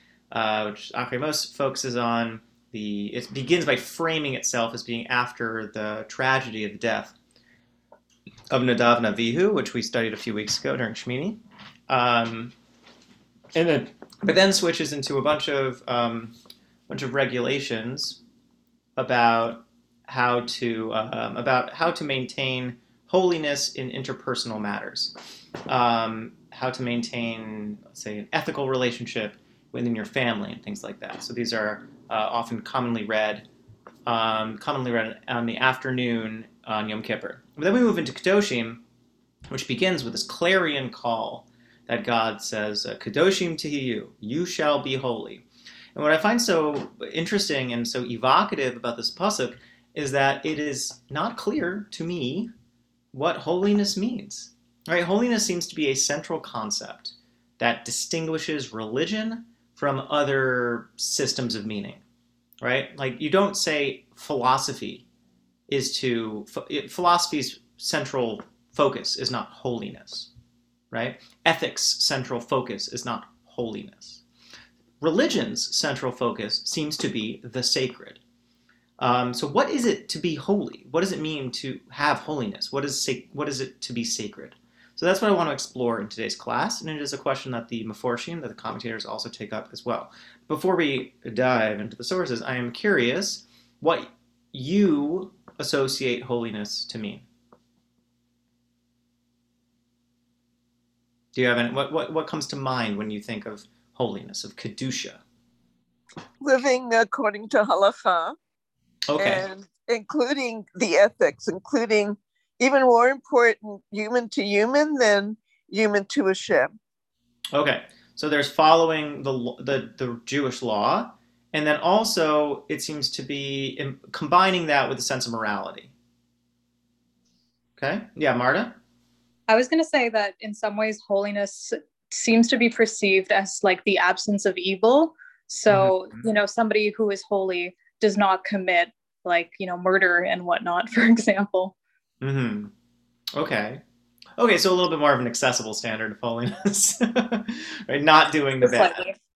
uh, which Acharei Mos focuses on the it begins by framing itself as being after the tragedy of the death of Nadav and Avihu, which we studied a few weeks ago during Shmini, um, and then but then switches into a bunch of um, bunch of regulations about how to um, about how to maintain holiness in interpersonal matters, um, how to maintain, let's say, an ethical relationship within your family and things like that. So these are often commonly read, um, commonly read on the afternoon on Yom Kippur. But then we move into Kedoshim, which begins with this clarion call that God says, uh, "Kedoshim tihiyu, you shall be holy." And what I find so interesting and so evocative about this pasuk is that it is not clear to me what holiness means. Right? Holiness seems to be a central concept that distinguishes religion from other systems of meaning, right? Like you don't say philosophy is to philosophy's central focus is not holiness, right? Ethics central focus is not holiness. Religion's central focus seems to be the sacred. Um, so, what is it to be holy? What does it mean to have holiness? What is what is it to be sacred? So that's what I want to explore in today's class, and it is a question that the Meforshim, that the commentators also take up as well. Before we dive into the sources, I am curious what you associate holiness to mean. Do you have any, what, what, what comes to mind when you think of holiness, of Kedusha? Living according to halacha. Okay. And including the ethics, including even more important human to human than human to a ship. Okay, so there's following the the, the Jewish law, and then also it seems to be combining that with a sense of morality. Okay, yeah, Marta. I was going to say that in some ways, holiness seems to be perceived as like the absence of evil. So, mm-hmm. you know, somebody who is holy does not commit like, you know, murder and whatnot, for example. Hmm. Okay. Okay, so a little bit more of an accessible standard of holiness, right? Not doing the bad.